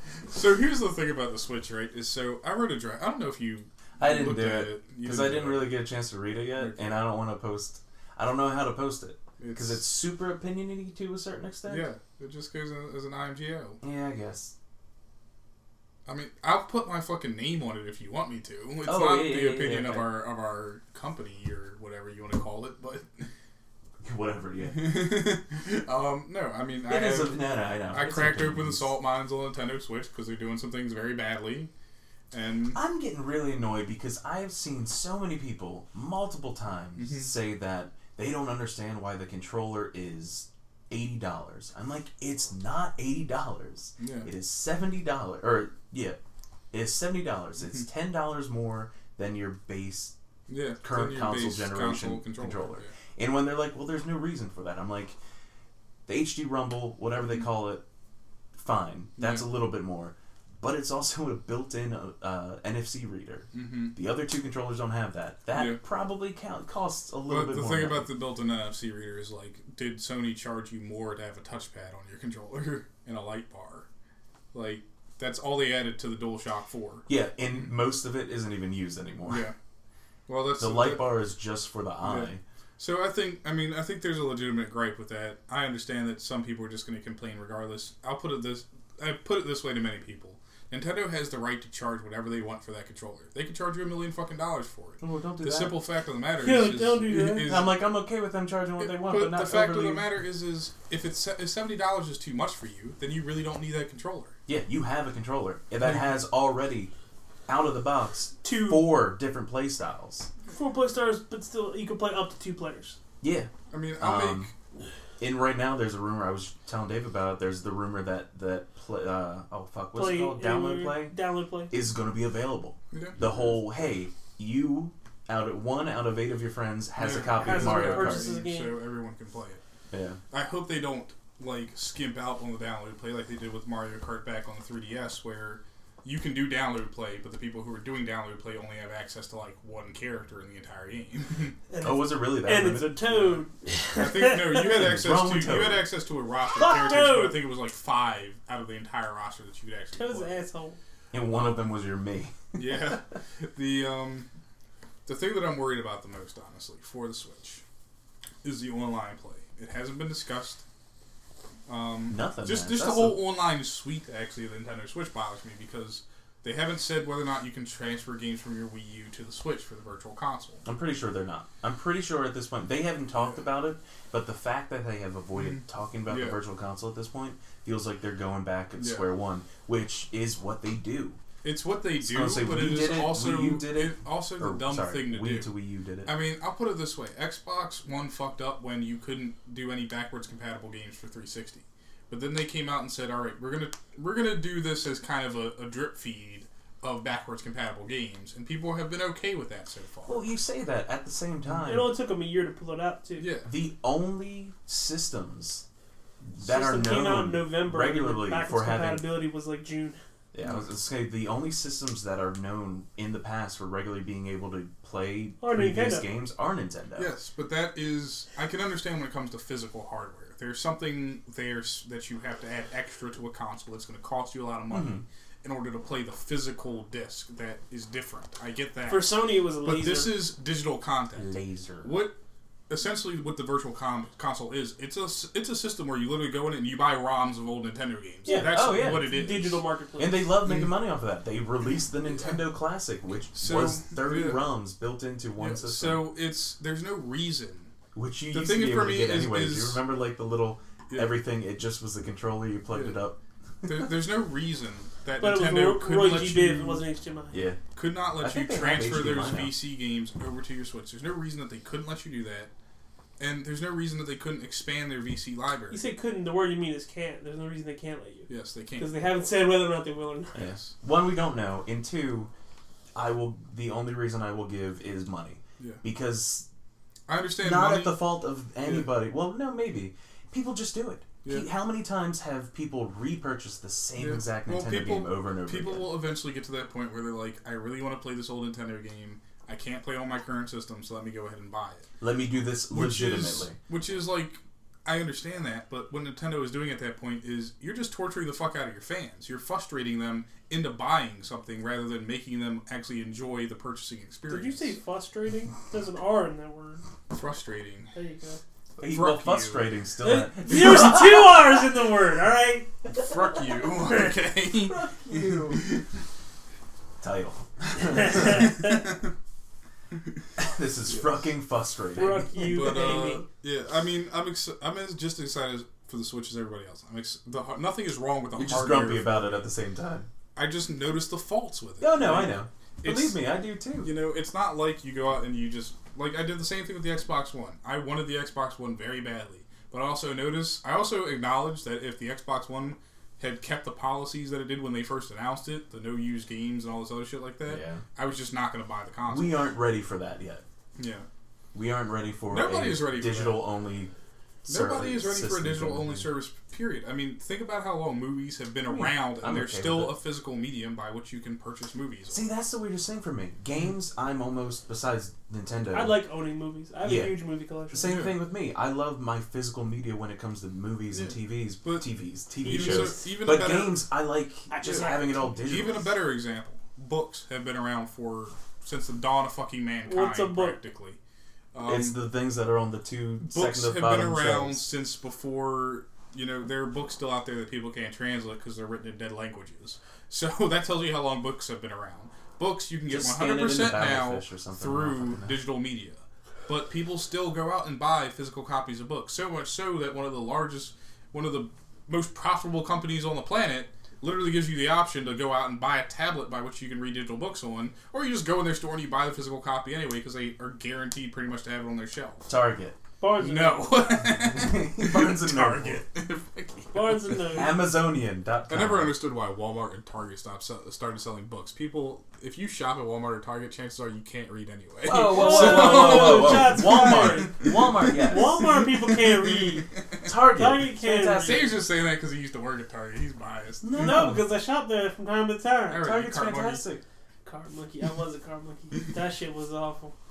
so here's the thing about the Switch, right? Is so I wrote a draft. I don't know if you. I didn't looked do at it You because I didn't do it. really get a chance to read it yet, and I don't want to post. I don't know how to post it because it's super opinionated to a certain extent. yeah. It just goes in- as an IMGO. Yeah, I guess. I mean, I'll put my fucking name on it if you want me to. It's Oh, not yeah, the yeah, yeah, opinion of okay. our of our company or whatever you want to call it, but Whatever. Yeah. um, no, I mean, I It is have- a no, no, I know. I It's cracked okay. open the salt mines on Nintendo Switch because they're doing some things very badly, and I'm getting really annoyed because I have seen so many people multiple times Mhm. say that they don't understand why the controller is eighty dollars. I'm like, it's not eighty dollars. yeah, It is seventy dollars, or yeah, it's seventy dollars. It's Mm-hmm. ten dollars more than your base. yeah, it's current on your console base generation controller. And when they're like, well, there's no reason for that. I'm like, the HD Rumble, whatever Mm-hmm. they call it, fine. That's a little bit more, but it's also a built-in uh, uh, NFC reader. Yeah. hmm The other two controllers don't have that. That Yeah. probably count, costs a little But bit the more. thing than- about the built-in NFC reader is like, did Sony charge you more to have a touchpad on your controller and a light bar? Like, that's all they added to the DualShock Four. yeah, and most of it isn't even used anymore. Yeah. Well, that's The light bar is just for the eye. So I think, I mean, I think there's a legitimate gripe with that. I understand that some people are just going to complain regardless. I'll put it this, I put it this way to many people: Nintendo has the right to charge whatever they want for that controller. They could charge you a million fucking dollars for it. Oh, don't do the that. simple fact of the matter Yeah, is, don't do that. is- I'm like, I'm okay with them charging what they want, but but, not the fact overly. of the matter is, is if it's se- if seventy dollars is too much for you, then you really don't need that controller. Yeah, you have a controller that has already, out of the box, Two four, four different play styles. play stars, but still you can play up to two players. Yeah, I mean, I'll Um, make and right now there's a rumor I was telling Dave about. There's the rumor that that play, uh, oh fuck, what's play it called? Download anywhere- play Download play. is going to be available. you know, the whole hey you out of one out of eight of your friends has a yeah, copy Has of a Mario purchase Kart. purchases the game. so everyone can play it. Yeah, I hope they don't like skimp out on the download play like they did with Mario Kart back on the 3DS, where you can do download play, but the people who are doing download play only have access to like one character in the entire game. And, Oh, was it really that and it's limited? Toad. I think no, you had access Wrong to you Toad. had access to a roster of Fuck characters, but I Toad. think it was like five out of the entire roster that you could actually Toad's an play. asshole. And one of them was your me. yeah. The um the thing that I'm worried about the most, honestly, for the Switch is the online play. It hasn't been discussed. Um Nothing. just man. just the That's whole online suite actually of the Nintendo Switch bothers me because they haven't said whether or not you can transfer games from your Wii U to the Switch for the virtual console. I'm pretty sure they're not. I'm pretty sure at this point they haven't talked about it, but the fact that they have avoided talking about Mm. Yeah. the virtual console at this point feels like they're going back at Yeah. square one, which is what they do. It's what they do, gonna say, but we it is did it, also Wii U did it, also the Or, dumb sorry, thing to Wii do. to Wii U did it. I mean, I'll put it this way: Xbox One fucked up when you couldn't do any backwards compatible games for 360. But then they came out and said, "All right, we're gonna we're gonna do this as kind of a, a drip feed of backwards compatible games," and people have been okay with that so far. well, you say that at the same It time. only took him a year to pull it out too. yeah, the only systems that System are came known out in November. and then regularly backwards for having compatibility was like June. Yeah, I was gonna say the only systems that are known in the past for regularly being able to play Are previous Nintendo. games are Nintendo. Yes, but that is I can understand when it comes to physical hardware. There's something there s- that you have to add extra to a console. It's going to cost you a lot of money Mm-hmm. in order to play the physical disc that is different. I get that. For Sony, it was a but laser. this is digital content. Laser. What essentially what the virtual com- console is, it's a s- it's a system where you literally go in and you buy ROMs of old Nintendo games. Yeah. That's Oh, yeah. what it is. digital marketplace. And they love making money off of that. They released the Nintendo Classic, which So, was 30 yeah. ROMs built into one Yeah, system. so it's there's no reason which you the used to thing be for able to me get is- anyway. Do you is- remember, like, the little Yeah. everything? It just was the controller, you plugged Yeah. it up. there, there's no reason that But Nintendo it was could Roy, Roy let G. you Biv. It wasn't HDMI. Yeah. could not I let you think they have transfer HDMI those now. VC games over to your Switch. There's no reason that they couldn't let you do that. And there's no reason that they couldn't expand their VC library. You say couldn't. The word you mean is can't. There's no reason they can't let you Yes, they because can. they haven't said whether or not they will or not. Yes. One, we don't know. And two, I will. the only reason I will give is money. Yeah. Because I understand not money. at the fault of anybody. Well, no, maybe people just do it. Yeah. Pe- How many times have people repurchased the same Yeah. exact Well, Nintendo people- game over and over People again? will eventually get to that point where they're like, I really want to play this old Nintendo game. I can't play on my current system, so let me go ahead and buy it. Let me do this Which legitimately. is, which is like, I understand that, but what Nintendo is doing at that point is you're just torturing the fuck out of your fans. You're frustrating them into buying something rather than making them actually enjoy the purchasing experience. Did you say frustrating? There's an R in that word. frustrating? There you go. Hey, Fuck well, you. frustrating still. There- that- There's two R's in the word. All right. Fuck you. Okay. title. this is fucking frustrating. Fuck you, but uh, Amy. yeah, I mean, I'm ex- I'm as just as excited for the Switch as everybody else. I'm ex- the, har- nothing is wrong with the You're just hardware. grumpy about it at the same time. Oh, I just noticed the faults with it. No, no, I know. It's- Believe me, I do too. You know, it's not like you go out and you just like I did the same thing with the Xbox One. I wanted the Xbox One very badly, but I also notice I also acknowledge that if the Xbox One had kept the policies that it did when they first announced it, the no use games and all this other shit like that, Yeah. I was just not going to buy the console. We aren't ready for that yet. yeah, We aren't ready for Nobody a is ready for that. digital only. nobody is ready for a digital only service. service. Period. I mean, think about how long movies have been around, and I'm they're okay with still it. a physical medium by which you can purchase movies. See, that's the weirdest thing for me. Games, I'm almost besides uh, Nintendo. I like owning movies. I have Yeah. a huge movie collection. same Yeah. thing with me. I love my physical media when it comes to movies and Yeah, TVs, but TVs, TV even shows. so- even a but better- games, I like I just just- having it all digital. Even a better example: books have been around for since the dawn of fucking mankind. What's a book? Practically, um, it's the things that are on the two books second have of been bottom around shelves. since before. You know, there are books still out there that people can't translate because they're written in dead languages. So that tells you how long books have been around. Books you can get Just one scan it hundred into percent now Battlefish or something. I don't through fucking know. digital media, but people still go out and buy physical copies of books. So much so that one of the largest, one of the most profitable companies on the planet, literally gives you the option to go out and buy a tablet by which you can read digital books on, or you just go in their store and you buy the physical copy anyway because they are guaranteed pretty much to have it on their shelf. Target, Barnes and No. Barnes and Noble, Target. Barnes and Noble. Amazonian.com. I never understood why Walmart and Target stopped se- started selling books. People, if you shop at Walmart or Target, chances are you can't read anyway. Oh, Whoa, whoa, whoa, So- whoa, whoa, whoa, whoa. Shots Walmart, Walmart, yes. Walmart people can't read. Target, Target can- fantastic. Save's just saying that because he used to work at Target. He's biased. No. No, because I shop there from time to time. Alright. Target's Cart monkey. fantastic. Car monkey. I was a car monkey. That shit was awful.